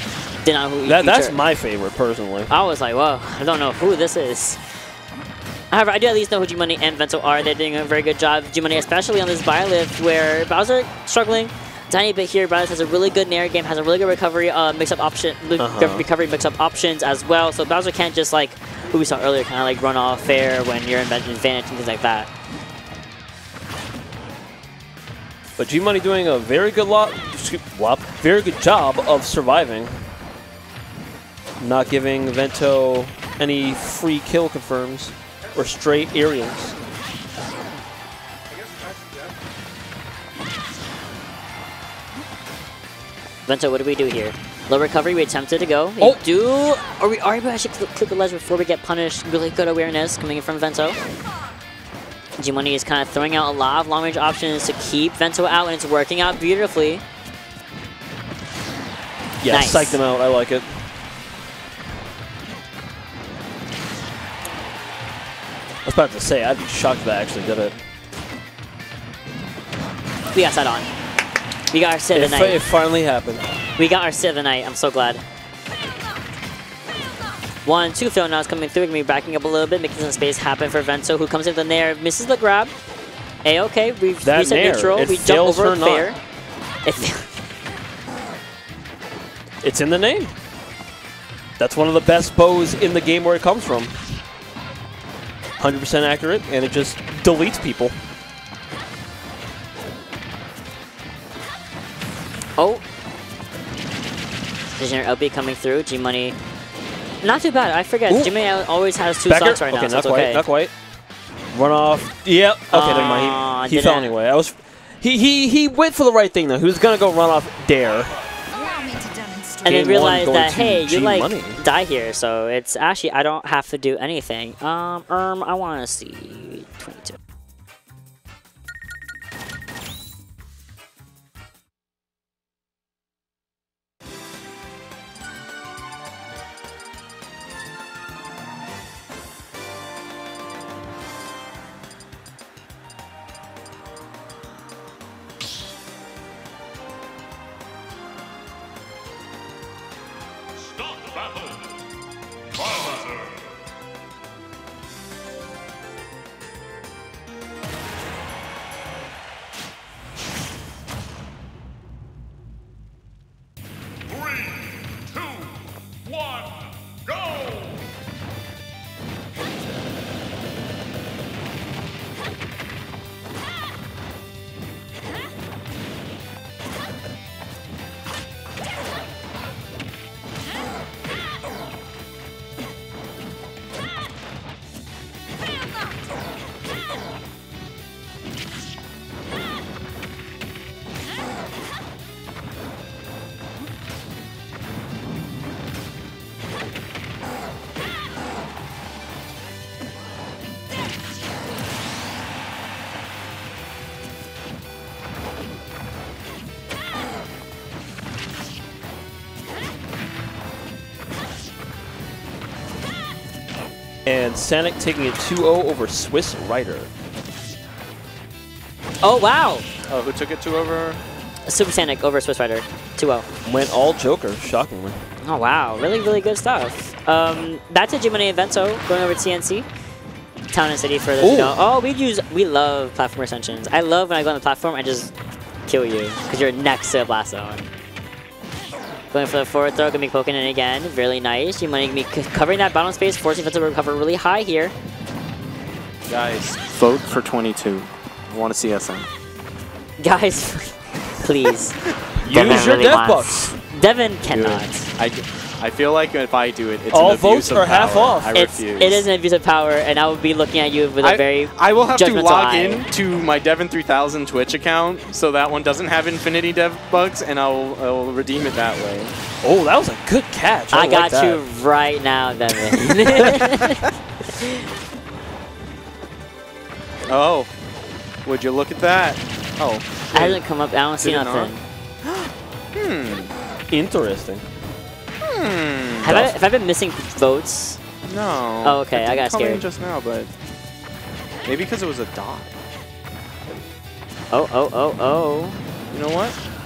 Did not know who That, that's my favorite, personally. I was like, whoa, I don't know who this is. However, I do at least know who G-Money and Vento are. They're doing a very good job. G-Money, especially on this Byleth, where Bowser struggling tiny bit here. Byleth has a really good nair game, has a really good recovery uh, mix-up option, Uh-huh. recovery mix-up options as well. So Bowser can't just like, who we saw earlier, kind of like run off fair when you're in advantage and things like that. But G Money doing a very good lot, wop, very good job of surviving. Not giving Vento any free kill confirms or straight aerials. Vento, what do we do here? Low recovery, we attempted to go. We Oh. do, are we are to actually cl- click the ledge before we get punished? Really good awareness coming in from Vento. G-Money is kind of throwing out a lot of long-range options to keep Vento out, and it's working out beautifully. Yeah, Nice. psych them out. I like it. I was about to say, I'd be shocked if I actually did it. We got that on. We got our sit It, of the fi- it finally happened. We got our sit of the night. I'm so glad. One, two fail nows coming through. Gonna be backing up a little bit, making some space happen for Vento, who comes in the nair, misses the grab. A-okay, we've That reset nair, neutral. we jump over her fair. It It's in the name. That's one of the best bows in the game where it comes from. 100% accurate, and it just deletes people. Oh. Degenerate LB coming through. G Money. Not too bad. I forget. Ooh. G Money always has two Backer? stocks right now, okay, so not it's quite, okay. not quite. Run off. Yep. Okay, never mind. He, he fell anyway. I was. He, he he went for the right thing though. He was gonna go run off dare. And then realized that hey, you like Money. die here, so it's actually I don't have to do anything. Um, um, I want to see 22. And Sanic taking it 2-0 over Swiss Rider. Oh wow, Oh, who took it to over? Super Sanic over Swiss Rider, 2-0. Went all Joker, shockingly. Oh wow, really really good stuff. Um, back to G Money and Vento going over to TNC. Town and City for those who Ooh. know. Oh, we use we love platform ascensions. I love when I go on the platform, I just kill you because you're next to a blast zone. Going for the forward throw, gonna be poking in again. Really nice. G might be covering that bottom space, forcing Vento to recover really high here. Guys, vote for 22. I want to see SM. Guys, please. Use Devin your really death wants- bucks. Devin Do it. cannot. I, I feel like if I do it, it's All an abuse votes of are half off. I It's, refuse. it is an abuse of power, and I will be looking at you with a I, very I will have to judgmental log eye. in to my Devon 3000 Twitch account, so that one doesn't have Infinity Dev bugs, and I'll, I'll redeem it that way. Oh, that was a good catch. I, I got that. you right now, Devin. Oh, would you look at that? Oh, It hasn't come up. I don't see Did not? nothing. hmm, Interesting. Hmm. Have I, have I been missing votes? No. Oh, okay, It I got scared. just now, but maybe because it was a dot. Oh, oh, oh, oh. You know what,